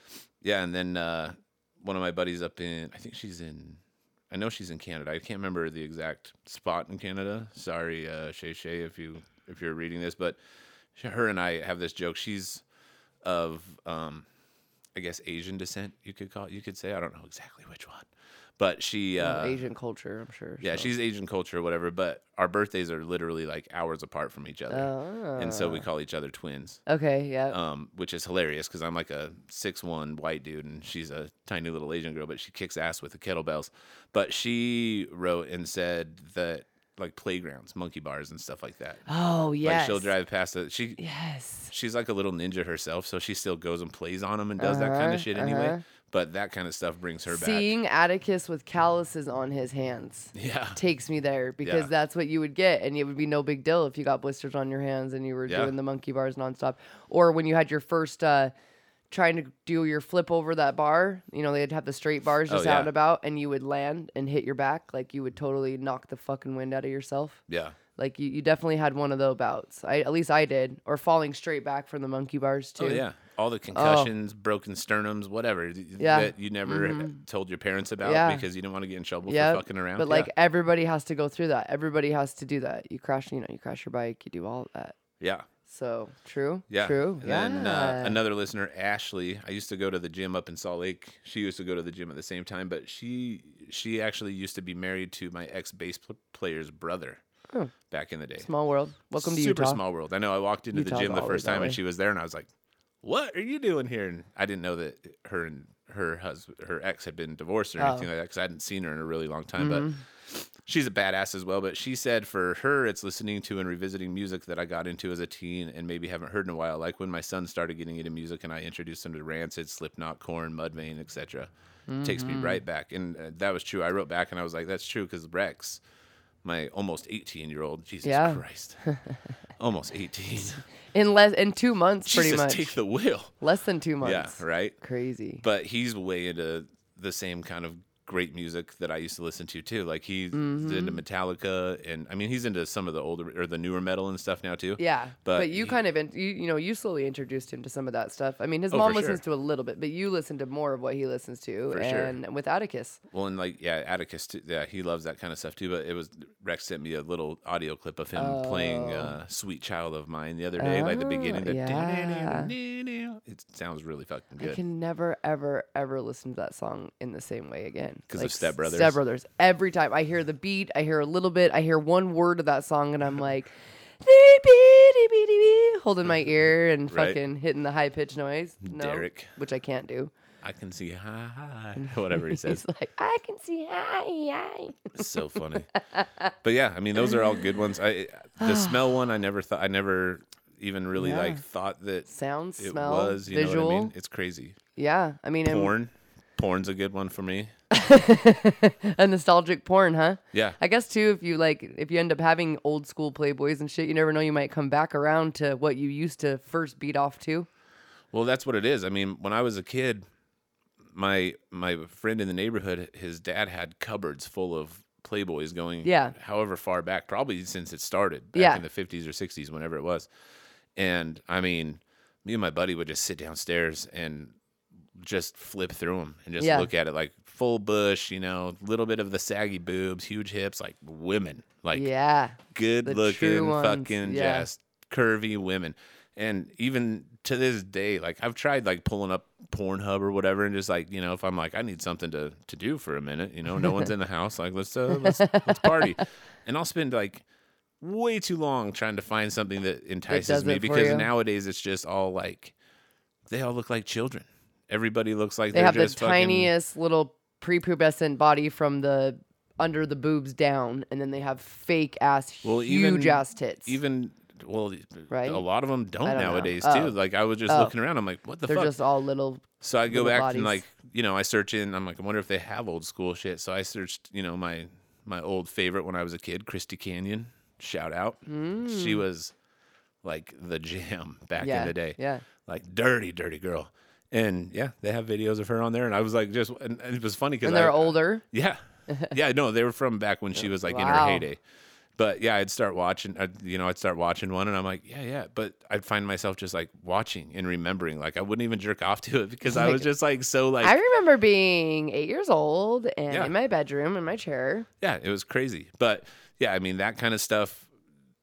Yeah, and then uh, one of my buddies up in, I think she's in, I know she's in Canada. I can't remember the exact spot in Canada. Sorry, uh, Shay Shay, if you if you're reading this, but she, her and I have this joke. She's of, um, I guess Asian descent. You could call, you could say. I don't know exactly which one, But she, Well, uh, Oh, Asian culture, I'm sure. yeah, so. she's Asian culture or whatever. But our birthdays are literally like hours apart from each other, Oh. and so we call each other twins. Okay, yeah. Um, which is hilarious because I'm like a six one white dude and she's a tiny little Asian girl, but she kicks ass with the kettlebells. But she wrote and said that like playgrounds, monkey bars, and stuff like that. oh, yes. Like she'll drive past it. She Yes. she's like a little ninja herself, so she still goes and plays on them and does that kind Uh-huh, of shit anyway. uh-huh. But that kind of stuff brings her Seeing Atticus with calluses on his hands back. Yeah. takes me there because Yeah. that's what you would get, and it would be no big deal if you got blisters on your hands and you were Yeah. doing the monkey bars nonstop, or when you had your first uh, trying to do your flip over that bar. You know they'd have the straight bars Oh, just yeah. out and about, and you would land and hit your back like you would totally knock the fucking wind out of yourself. Yeah. Like you, you definitely had one of those bouts. I at least I did, or falling straight back from the monkey bars too. Oh yeah. All the concussions, broken sternums, whatever th- Yeah. Mm-hmm. that you never told your parents about Yeah. because you didn't want to get in trouble Yep. for fucking around. But Yeah. like everybody has to go through that. Everybody has to do that. You crash, you know, you crash your bike, you do all of that. yeah. So true. Yeah. True. And Yeah. then uh, another listener, Ashley. I used to go to the gym up in Salt Lake. She used to go to the gym at the same time, but she she actually used to be married to my ex bass pl- player's brother Oh. back in the day. small world. Welcome to Super Utah. small world. I know. I walked into Utah's the gym the always first that time way. and she was there, and I was like, "What are you doing here?" And I didn't know that her and her husband, her ex, had been divorced or Oh. anything like that because I hadn't seen her in a really long time. Mm-hmm. But she's a badass as well. But she said for her, it's listening to and revisiting music that I got into as a teen and maybe haven't heard in a while. Like when my son started getting into music and I introduced him to Rancid, Slipknot, Corn, Mudvayne, etc. Takes Mm-hmm. me right back, and uh, that was true. I wrote back and I was like, "That's true," because Rex. My almost 18 year old, Jesus Yeah. Christ almost 18. In less in two months, She pretty says, much. take the wheel. less than two months. Yeah, right. Crazy. But he's way into the same kind of great music that I used to listen to too. Like he's Mm-hmm. into Metallica, and I mean he's into some of the older or the newer metal and stuff now too. yeah. but But, you he- kind of in, you, you know you slowly introduced him to some of that stuff. I mean, his Oh, mom for listens to a little bit, but you listen to more of what he listens to, For sure. and with Atticus. Well, and like yeah, Atticus, too, yeah, he loves that kind of stuff too. But it was Rex sent me a little audio clip of him playing uh, "Sweet Child of Mine" the other day, like the Oh, beginning. The yeah. It sounds really fucking I good. can never, ever, ever listen to that song in the same way again. 'Cause of Like, Step Brothers. Step Brothers. Every time I hear the beat, I hear a little bit, I hear one word of that song, and I'm like, holding my ear and Right. fucking hitting the high pitched noise. No, Derek. Which I can't do. I can see hi, hi, whatever he says. It's like, I can see hi, hi. It's so funny. but yeah, I mean, those are all good ones. I the smell one, I never thought, I never even really Yeah. like thought that Sound, it smell, was. You visual. know what I mean? It's crazy. Yeah. I mean, and- Porn, porn's a good one for me. a nostalgic porn, huh? Yeah. I guess too, if you like, if you end up having old school Playboys and shit, you never know, you might come back around to what you used to first beat off to. Well, that's what it is. I mean, when I was a kid, my my friend in the neighborhood, his dad had cupboards full of Playboys going Yeah. however far back, probably since it started back Yeah. in the 50s or 60s, whenever it was. And I mean, me and my buddy would just sit downstairs and just flip through them and just Yeah. look at it like full bush, you know, little bit of the saggy boobs, huge hips, like women, like Yeah. good The looking true ones, fucking yeah. just curvy women and even to this day like i've tried like pulling up pornhub or whatever and just like you know if i'm like i need something to to do for a minute you know no one's in the house like let's uh, let's let's party and i'll spend like way too long trying to find something that entices does me it for because you. nowadays it's just all like they all look like children everybody looks like They are have the just fucking, tiniest little prepubescent body from the under the boobs down, and then they have fake ass, Well, huge even- ass tits. even well Right? a lot of them don't, don't know. nowadays Oh. too like i was just Oh. looking around i'm like what the They're fuck just all little. So I go little back bodies. and like, you know, I search in. I'm like, I wonder if they have old school shit. So I searched, you know, my my old favorite when I was a kid, Christy Canyon. Shout out. She was like the jam back Mm. Yeah. in the day. Yeah. Like dirty, dirty girl. And yeah, they have videos of her on there. And I was like, just and, and it was funny because And they're older. yeah. Yeah, no, they were from back when she was like in her Wow. heyday. But yeah, I'd start watching, I'd, you know, I'd start watching one and I'm like, yeah, yeah. But I'd find myself just like watching and remembering. Like I wouldn't even jerk off to it because I was just like, so like, Oh I remember being eight years old and Yeah. in my bedroom in my chair. yeah, it was crazy. But yeah, I mean, that kind of stuff